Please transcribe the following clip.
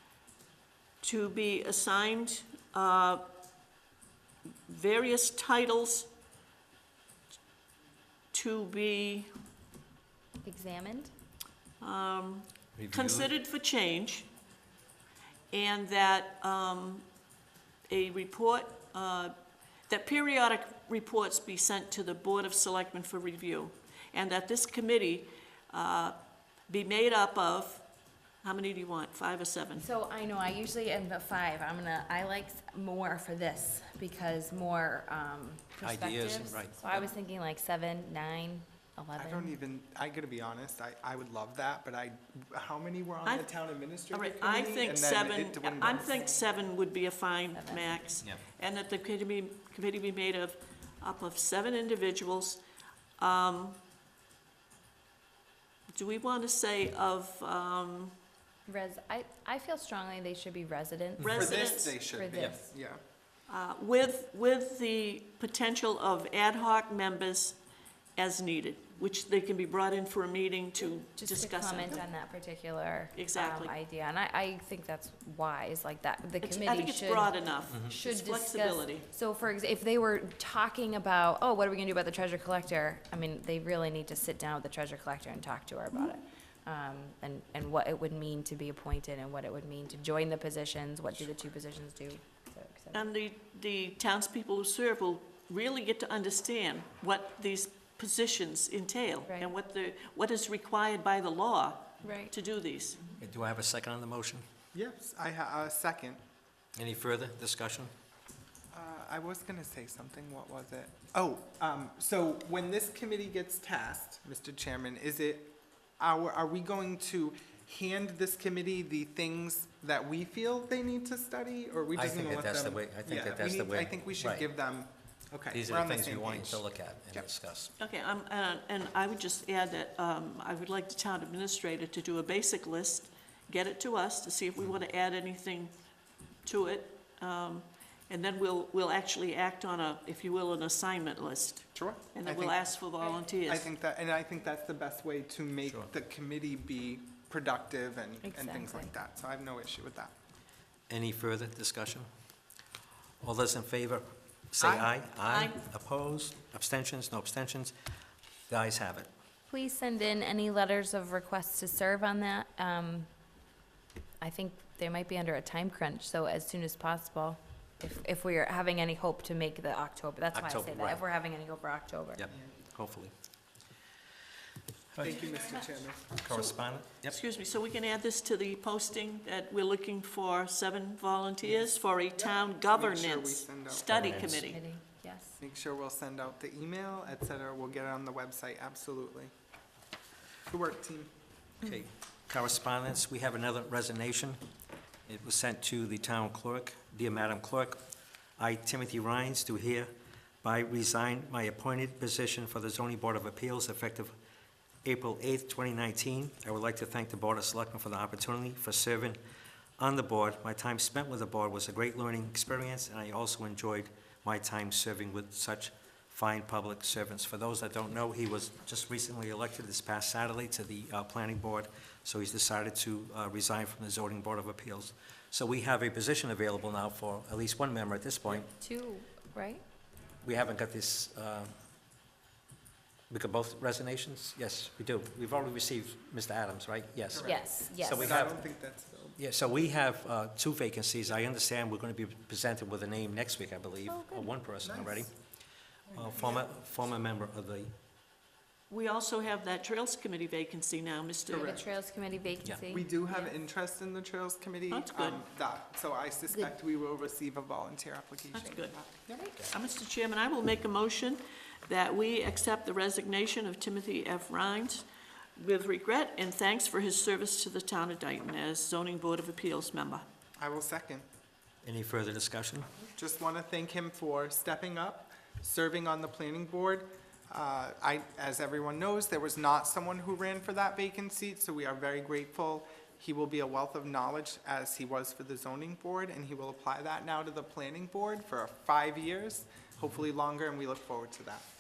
to be assigned uh, various titles to be Examined? considered for change, and that um, a report, uh, that periodic reports be sent to the Board of Selectmen for review, and that this committee uh, be made up of, how many do you want, five or seven? So I know, I usually am the five, I'm gonna, I like more for this, because more, um, Ideas, perspectives. right. So I was thinking like seven, nine, eleven. I don't e-, even, I gotta be honest, I, I would love that, but I, how many were I- on the town All administrative right, committee? I think And then seven, it dwindled. I think seven would be a fine Seven. max. Yeah. And that the committee be, committee be made of, up of seven individuals. Um, Do we want to say of, um, Res, I, I feel strongly they should be residents. Res- For this, Residents they for should be, this. yeah. uh, with, with the potential of ad hoc members as needed, which they can be brought in for a meeting to Just to discuss it. comment on that particular. um, Exactly. Idea, and I, I think that's wise, like that, the It's- committee should. I think it's broad enough. should It's discuss. Flexibility. So for, ex- if they were talking about, oh, what are we gonna do about the treasure collector? I mean, they really need to sit down with the treasure collector and talk to her about it. Um, and, and what it would mean to be appointed and what it would mean to join the positions, what do the two positions do? so, et cetera. And the, the townspeople who serve will really get to understand what these positions entail Right. and what the, what is required by the law Right. to do these. Do I have a second on the motion? Yes, I ha, uh, second, Any further discussion? uh, I was gonna say something, what was it? Oh, um, so when this committee gets tasked, Mr. Chairman, is it, our, are we going to hand this committee the things that we feel they need to study, or we I just think that gonna let that's them? the way- I think Yeah, that we that's the need- way- I think we should right. give them, okay, These we're are on the the things we same want you page. to look at and Yep. discuss. Okay, um, uh, and I would just add that, um, I would like the town administrator to do a basic list, get it to us to see if we want to add anything to it. Um, and then we'll, we'll actually act on a, if you will, an assignment list. Sure. And I then we'll think- ask for volunteers. I think that, and I think that's the best way to make Sure. the committee be productive and, and things Exactly. like that. So I have no issue with that. Any further discussion? All those in favor, say Aye. aye. Aye. Aye. Opposed? Abstentions? No abstentions? The ayes have it. Please send in any letters of requests to serve on that. Um, I think they might be under a time crunch, so as soon as possible, if, if we are having any hope to make the October, that's why I October, say that, right. if we're having any hope for October. Yep, hopefully. Thank you, Mr. Chairman. Correspondent? Yep. Excuse me, so we can add this to the posting that we're looking for seven volunteers for a town governance send out- study Governance. committee? Committee, Yes. Make sure we'll send out the email, et cetera. We'll get it on the website, absolutely. Good work, team. Okay. Correspondence, we have another resignation. It was sent to the town clerk. Dear Madam Clerk, I, Timothy Rhines, do hereby resign my appointed position for the zoning board of appeals effective April 8th, 2019. I would like to thank the Board of Selectmen for the opportunity for serving on the board. My time spent with the board was a great learning experience, and I also enjoyed my time serving with such fine public servants. For those that don't know, he was just recently elected this past Saturday to the uh, Planning Board, so he's decided to uh, resign from the Zoning Board of Appeals. So we have a position available now for at least one member at this point. Two, right? We haven't got this, uh, we got both resignations? Yes, we do. We've already received Mr. Adams, right? Yes. Yes, yes. So we So I have- don't think that's filled. Yeah, so we have uh, two vacancies. I understand we're going to be presented with a name next week, I believe, Oh, good. or one person already. Nice. Uh, Former, former member of the, We also have that Trails Committee vacancy now, uh, We have Mr. a Trails Committee vacancy. We do have Yeah. interest in the Trails Committee. That's good. um, That, so I suspect we will receive a volunteer application. That's for good. that. Yep. Uh, Mr. Chairman, I will make a motion that we accept the resignation of Timothy F. Rhines with regret and thanks for his service to the town of Dayton as zoning board of appeals member. I will second. any further discussion? Just want to thank him for stepping up, serving on the planning board. Uh, I, as everyone knows, there was not someone who ran for that vacant seat, so we are very grateful. He will be a wealth of knowledge as he was for the zoning board, and he will apply that now to the planning board for five years, hopefully longer, and we look forward to that.